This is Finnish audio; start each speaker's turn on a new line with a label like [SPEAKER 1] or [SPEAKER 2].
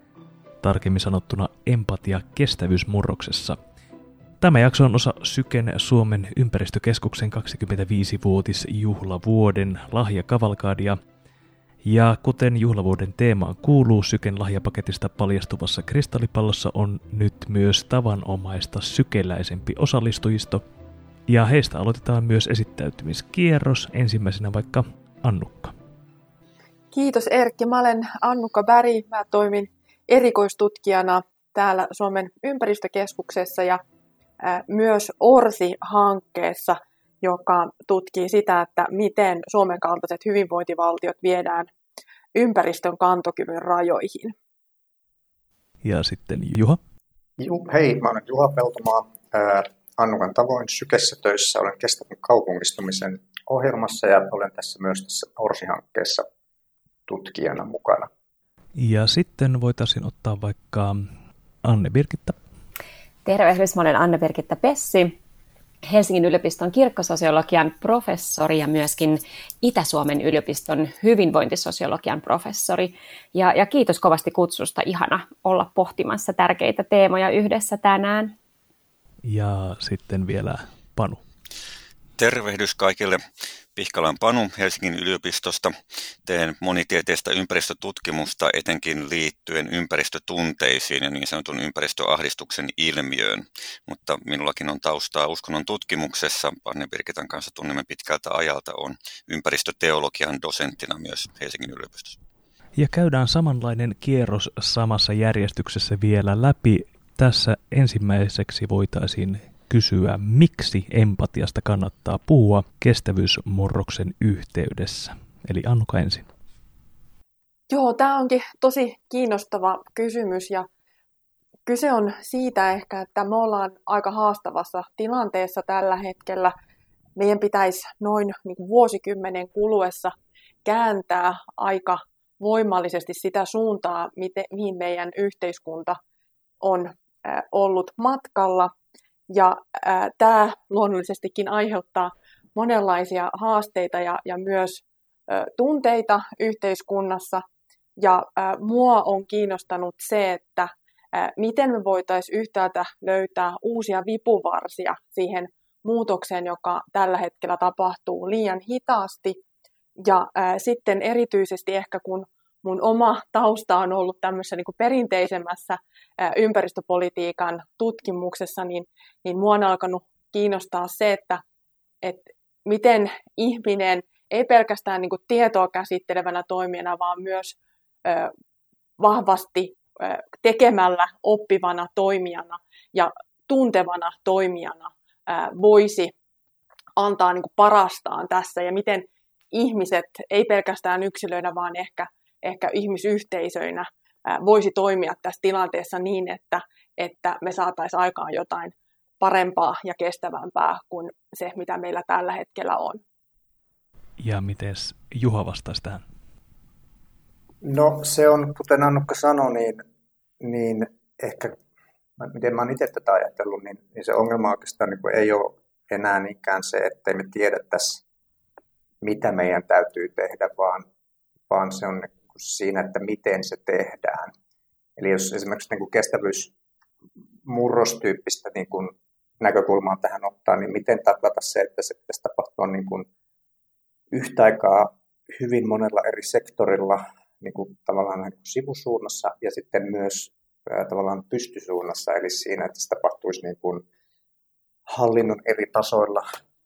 [SPEAKER 1] Tarkemmin sanottuna empatia kestävyysmurroksessa. Tämä jakso on osa Syken Suomen ympäristökeskuksen 25-vuotisjuhlavuoden lahjakavalkaadia – ja kuten juhlavuoden teemaan kuuluu, Syken lahjapaketista paljastuvassa kristallipallossa on nyt myös tavanomaista sykeläisempi osallistujisto. Ja heistä aloitetaan myös esittäytymiskierros, ensimmäisenä vaikka Annukka.
[SPEAKER 2] Kiitos Erkki. Mä olen Annukka Bäri. Mä toimin erikoistutkijana täällä Suomen ympäristökeskuksessa ja myös ORSI-hankkeessa – joka tutkii sitä, että miten Suomen kaltaiset hyvinvointivaltiot viedään ympäristön kantokyvyn rajoihin.
[SPEAKER 1] Ja sitten Juha.
[SPEAKER 3] Ju, hei, mä olen Juha Peltomaa. Ää, Annukan tavoin Sykessä töissä. Olen kestävän kaupungistumisen ohjelmassa ja olen tässä myös tässä Orsi-hankkeessa tutkijana mukana.
[SPEAKER 1] Ja sitten voitaisiin ottaa vaikka Anne Birgitta.
[SPEAKER 4] Tervehdys, mä olen Anne Birgitta Pessi. Helsingin yliopiston kirkkososiologian professori ja myöskin Itä-Suomen yliopiston hyvinvointisosiologian professori. Ja, ja kiitos kovasti kutsusta. Ihana olla pohtimassa tärkeitä teemoja yhdessä tänään.
[SPEAKER 1] Ja sitten vielä Panu.
[SPEAKER 5] Tervehdys kaikille. Pihkalan Panu Helsingin yliopistosta. Teen monitieteistä ympäristötutkimusta etenkin liittyen ympäristötunteisiin ja niin sanotun ympäristöahdistuksen ilmiöön. Mutta minullakin on taustaa uskonnon tutkimuksessa. Panne Birgitan kanssa tunnemme pitkältä ajalta. On ympäristöteologian dosenttina myös Helsingin yliopistossa.
[SPEAKER 1] Ja käydään samanlainen kierros samassa järjestyksessä vielä läpi. Tässä ensimmäiseksi voitaisiin kysyä, miksi empatiasta kannattaa puhua kestävyysmurroksen yhteydessä. Eli Annuka ensin.
[SPEAKER 2] Joo, tämä onkin tosi kiinnostava kysymys ja kyse on siitä ehkä, että me ollaan aika haastavassa tilanteessa tällä hetkellä. Meidän pitäisi noin niin vuosikymmenen kuluessa kääntää aika voimallisesti sitä suuntaa, miten, mihin meidän yhteiskunta on ollut matkalla – ja äh, tämä luonnollisestikin aiheuttaa monenlaisia haasteita ja, ja myös äh, tunteita yhteiskunnassa. Ja äh, mua on kiinnostanut se, että äh, miten me voitaisiin yhtäältä löytää uusia vipuvarsia siihen muutokseen, joka tällä hetkellä tapahtuu liian hitaasti. Ja äh, sitten erityisesti ehkä kun mun oma tausta on ollut tämmöisessä niin kuin perinteisemmässä ympäristöpolitiikan tutkimuksessa, niin, niin mua on alkanut kiinnostaa se, että, että miten ihminen ei pelkästään niin kuin tietoa käsittelevänä toimijana, vaan myös ö, vahvasti ö, tekemällä oppivana toimijana ja tuntevana toimijana ö, voisi antaa niin kuin parastaan tässä. Ja miten ihmiset, ei pelkästään yksilöinä, vaan ehkä ehkä ihmisyhteisöinä voisi toimia tässä tilanteessa niin, että, että me saataisiin aikaan jotain parempaa ja kestävämpää kuin se, mitä meillä tällä hetkellä on.
[SPEAKER 1] Ja miten Juha vastasi tähän?
[SPEAKER 3] No se on, kuten Annukka sanoi, niin, niin ehkä, miten mä oon itse tätä ajatellut, niin, niin se ongelma oikeastaan niin ei ole enää niinkään se, että me tiedettäisi, mitä meidän täytyy tehdä, vaan, vaan se on siinä, että miten se tehdään. Eli jos esimerkiksi niin kuin kestävyysmurrostyyppistä niin kuin näkökulmaa tähän ottaa, niin miten taklata se, että se pitäisi tapahtua niin kuin yhtä aikaa hyvin monella eri sektorilla niin kuin tavallaan niin kuin sivusuunnassa ja sitten myös ää, tavallaan pystysuunnassa, eli siinä, että se tapahtuisi niin kuin hallinnon eri tasoilla